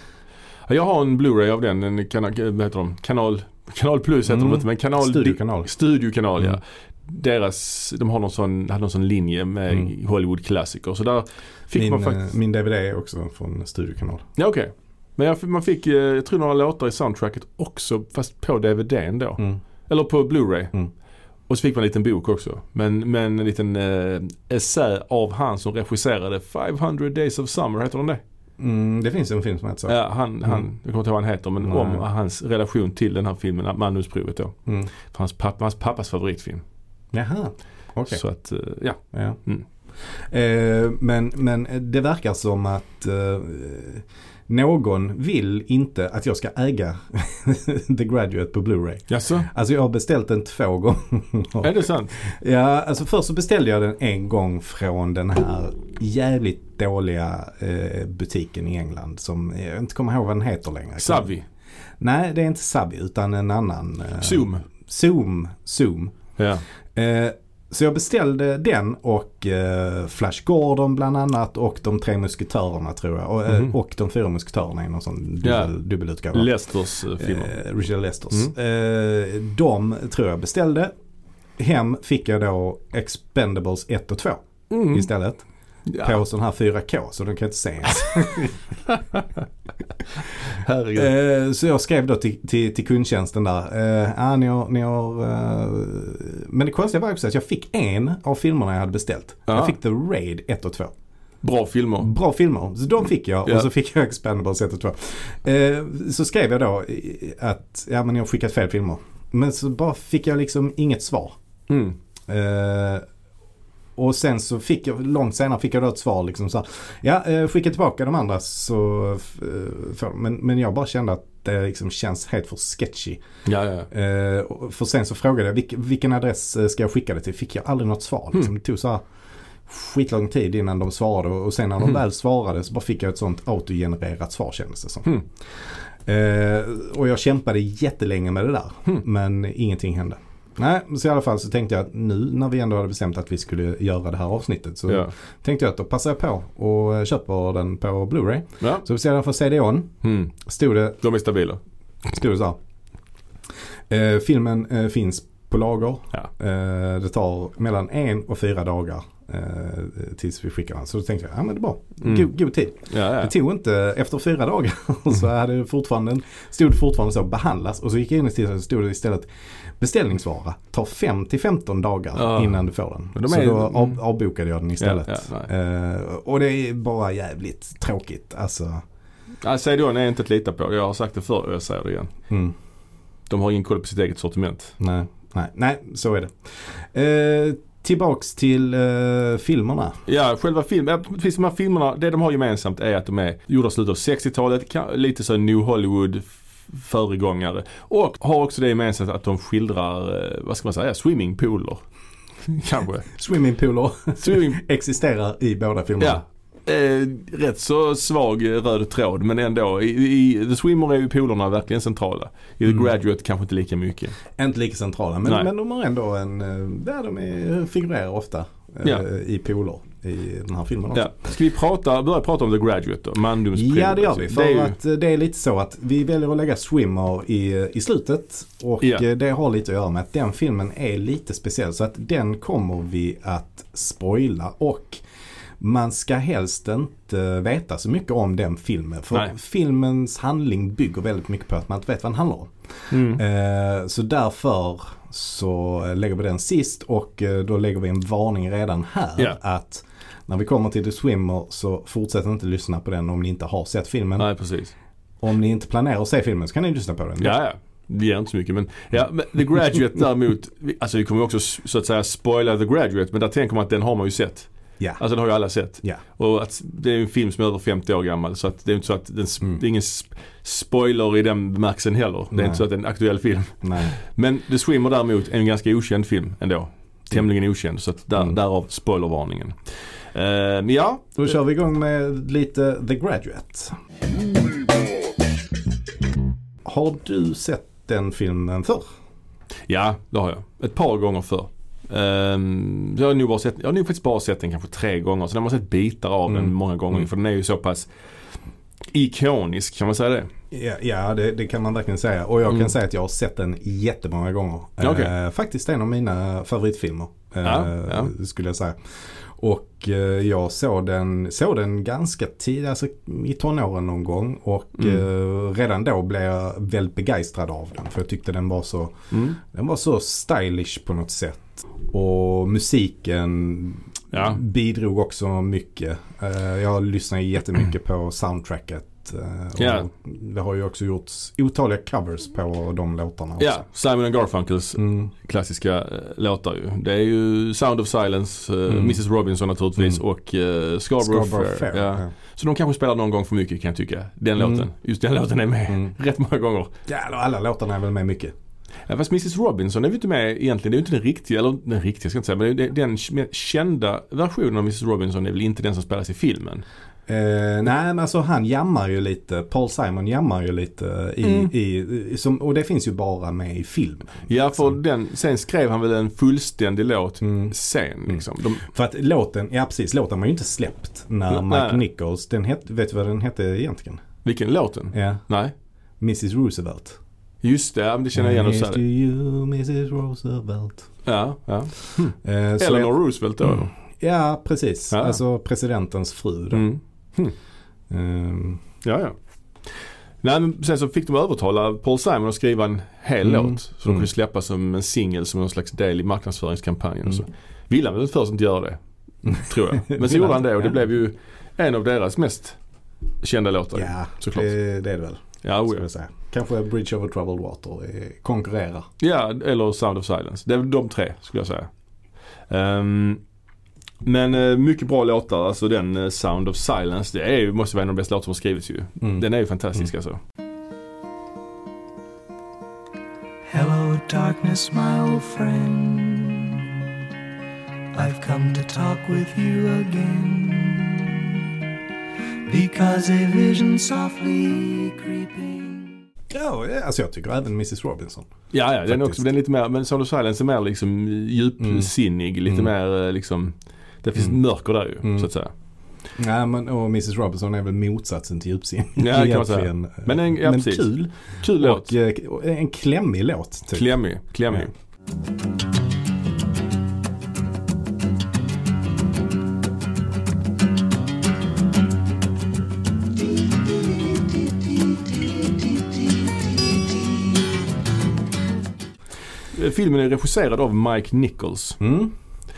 Ja, Jag har en Blu-ray av den. En kana- vad heter de? Kanal, kanal Plus heter Mm. de inte, men Kanal... Studiokanal. Studiokanal, Mm. ja. Deras, de har någon sån, hade någon sån linje med Mm. Hollywood-klassiker. Så där fick Min, man faktiskt... eh, min DVD är också från Studiokanal. Ja, okej. Men jag, fick- man fick, eh, jag tror några låtar i soundtracket också, fast på DVDn då. Mm. Eller på Blu-ray. Mm. Och så fick man en liten bok också. Men, men en liten eh, essä av han som regisserade 500 Days of Summer, heter den det? Mm, det finns en film som heter så. Ja, han, han, Mm. jag kommer inte ihåg vad han heter, men Nej. om hans relation till den här filmen, manusprovet då. Mm. För hans, pappa, hans pappas favoritfilm. Jaha, okej. Så att, eh, ja. Ja. Mm. Eh, men, men det verkar som att eh, någon vill inte att jag ska äga The Graduate på Blu-ray. Jaså? Alltså jag har beställt den två gånger. Är det sant? Ja, alltså först så beställde jag den en gång från den här jävligt dåliga eh, butiken i England som eh, jag inte kommer ihåg vad den heter längre. Savvy? Nej, det är inte Savi utan en annan. Eh, Zoom? Zoom. Zoom. Ja. Eh, så jag beställde den och eh, Flash Gordon bland annat och de tre musketörerna tror jag. Och, eh, Mhm. och de fyra musketörerna i någon sån dubbel, Ja. dubbelutgåva. Lesters eh, filmer. Mm. Eh, Richard Lesters. Eh, de tror jag beställde. Hem fick jag då Expendables 1 och 2 Mm. istället. Ja. På sån här 4K så de kan inte se ens. Herregud. Eh, så jag skrev då till, till, till kundtjänsten där. Eh, ah, ni har, ni har, eh, men det konstiga var också att jag fick en av filmerna jag hade beställt. Ja. Jag fick The Raid 1 och 2. Bra filmer. Bra filmer. Så de fick jag Ja. och så fick jag Expendables 1 och 2. Eh, så skrev jag då i- att ja, men jag har skickat fel filmer. Men så bara fick jag liksom inget svar. Mm. Eh, och sen så fick jag, långt senare fick jag då ett svar liksom så här, Ja, eh, skicka tillbaka de andra så eh, får de. Men, men jag bara kände att det liksom känns helt för sketchy. Ja, ja. Eh, och- för sen så frågade jag vilk, vilken adress eh, ska jag skicka det till? Fick jag aldrig något svar. Mm. Liksom. Det tog så här skitlång tid innan de svarade och och sen när de Mm. väl svarade så bara fick jag ett sånt autogenererat svar kändes det som. Mm. Eh, och jag kämpade jättelänge med det där Mm. men ingenting hände. Nej, så i alla fall så tänkte jag att nu när vi ändå hade bestämt att vi skulle göra det här avsnittet så Ja. tänkte jag att då passar jag på och eh, köper den på Blu-ray. ja. Så beställde jag för CD-ON. Mm. Stod det De är stabila. Stod det så här. Eh, filmen eh, finns på lager. Ja. Eh, det tar mellan en och fyra dagar eh, tills vi skickar den. Så då tänkte jag, ja men det är bra. Mm. God, god tid. Ja, ja. Det tog inte, efter fyra dagar så hade det fortfarande, stod det fortfarande så behandlas. Och så gick jag in i titeln och så stod det istället beställningsvara. Tar 5 till 15 dagar Ja. innan du får den. Men de så är- mm. då av, avbokade jag den istället. Ja, ja, eh, och det är bara jävligt tråkigt. Alltså, Ja, CD-ON är inte att lita på. Jag har sagt det förr och jag säger det igen. mm. De har ingen koll på sitt eget sortiment. Nej, nej, nej så är det. Eh, tillbaks till eh, filmerna. Ja, själva filmen, ja, precis de här filmerna, det de har gemensamt är att de är gjorda i slutet av 60-talet, ka- lite så New Hollywood f- föregångare. Och har också det gemensamt att de skildrar, eh, vad ska man säga, swimmingpooler. Kanske. Swimmingpooler Swimming, existerar i båda filmerna. ja. Eh, rätt så svag eh, röd tråd men ändå. I, i The Swimmer är ju poolerna verkligen centrala. I The Mm. Graduate kanske inte lika mycket. Inte lika centrala men, Nej. men de har ändå en, eh, där de är, figurerar ofta eh, Ja. i poler i den här filmen också. Ja. Ska vi prata, börja prata om The Graduate då? Mandomsprov. Ja det gör vi. För är ju- att eh, det är lite så att vi väljer att lägga Swimmer i, i slutet. Och Ja. eh, det har lite att göra med att den filmen är lite speciell. Så att den kommer vi att spoila. Och man ska helst inte veta så mycket om den filmen. För Nej. filmens handling bygger väldigt mycket på att man inte vet vad den handlar om. Mm. Eh, så därför så eh, lägger vi den sist och eh, då lägger vi en varning redan här Ja. att när vi kommer till The Swimmer så fortsätt inte lyssna på den om ni inte har sett filmen. Nej, precis. Om ni inte planerar att se filmen så kan ni lyssna på den. Ja, ja. Det ger inte så mycket men, ja, men The Graduate däremot, vi- alltså vi kommer ju också s- så att säga spoila The Graduate men där tänker man att den har man ju sett. Ja. Alltså den har ju alla sett. Ja. Och att, det är ju en film som är över 50 år gammal så att det är inte så att den, sp- Mm. det är ingen sp- spoiler i den bemärkelsen heller. Det är Nej. inte så att det är en aktuell film. Nej. Men The Swimmer däremot är en ganska okänd film ändå. Tämligen okänd så att där, Mm. därav spoilervarningen. Eh, men ja, Då kör vi igång med lite The Graduate. Har du sett den filmen förr? Ja, det har jag. Ett par gånger förr. Ehm, jag, har nog bara sett, jag har nog faktiskt bara sett den kanske tre gånger. Så den har man sett bitar av den Mm. många gånger. Mm. För den är ju så pass ikonisk, kan man säga det? Ja, ja det, det kan man verkligen säga. Och jag Mm. kan säga att jag har sett den jättemånga gånger. Okej. Eh, faktiskt en av mina favoritfilmer. eh, Ja, ja. Skulle jag säga. Och eh, jag såg den, såg den ganska tidigt, alltså i tonåren någon gång. Och Mm. eh, redan då blev jag väldigt begeistrad av den. För jag tyckte den var så, Mm. den var så stylish på något sätt. Och musiken Ja. bidrog också mycket. Eh, Jag lyssnar ju jättemycket på soundtracket. eh, och Ja. Det har ju också gjorts otaliga covers på de låtarna också. Ja, Simon and Garfunkels Mm, klassiska eh, låtar ju. Det är ju Sound of Silence, eh, Mm. Mrs Robinson naturligtvis Mm. och eh, Scarborough, Scarborough Fair. Fair. Ja. ja. Så de kanske spelar någon gång för mycket kan jag tycka. Den Mm. låten. Just den låten är med Mm. rätt många gånger. Jävlar, alla låtarna är väl med mycket. Ja, Eh, fast Mrs Robinson är vi inte med egentligen. Det är ju inte den riktiga, eller den riktiga ska jag inte säga, men det- den k- kända versionen av Mrs Robinson är väl inte den som spelas i filmen? Eh, nej men alltså han jammar ju lite, Paul Simon jammar ju lite i, Mm. i, i som, och det finns ju bara med i film. Ja, för Liksom. den, sen skrev han väl en fullständig låt Mm. sen liksom. De, För att låten, ja precis, låten var ju inte släppt när Nej. Mike Nichols, den het, vet du vad den hette egentligen? vilken låten? Ja, Nej. Mrs Roosevelt. Just det, ja, men det känner jag igen och Here's så to här. you, Mrs. Roosevelt. Ja, ja. Eh, så Eleanor Roosevelt då. Mm. Ja, precis. Ja. Alltså presidentens fru då. Mm. Ehm, Ja, ja. Nej, men sen så fick de övertala Paul Simon att skriva en hel Mm. låt. Så de kunde Mm. släppa som en singel som någon slags del i marknadsföringskampanjen. och Så Mm. ville han väl först inte göra det. Tror jag. Men så Ville gjorde han? han det och det Ja. blev ju en av deras mest kända låtar. Ja, ja, såklart. det, det är det väl. ja, skulle oh, ja. jag säga. Kanske Bridge over troubled water eh, konkurrerar. ja eller Sound of Silence. Det är väl de tre skulle jag säga. Ehm, men eh, mycket bra låtar. Alltså den eh, Sound of Silence. Det är, ju- måste vara en av de bästa låtar som har skrivits ju. Mm. Den är ju fantastisk alltså. Hello, darkness, my old friend. I've come to talk with you again. Because a vision softly creeping. Ja, eh, alltså jag tycker även Mrs. Robinson. Ja, ja den, är också, Faktiskt. den är lite mer, men Sound of Silence är mer liksom djupsinnig. Lite Mm. mer eh, liksom, det finns Mm. mörker där ju Mm. så att säga. Nej, men och Mrs. Robinson är väl motsatsen till djupsinn. Ja, det kan man säga. Egentligen. Men en- ja, men precis. kul. Kul låt. Och eh, och en klämmig låt. Typ. Klämmig, klämmig. Ja. Eh, Filmen är regisserad av Mike Nichols Mm.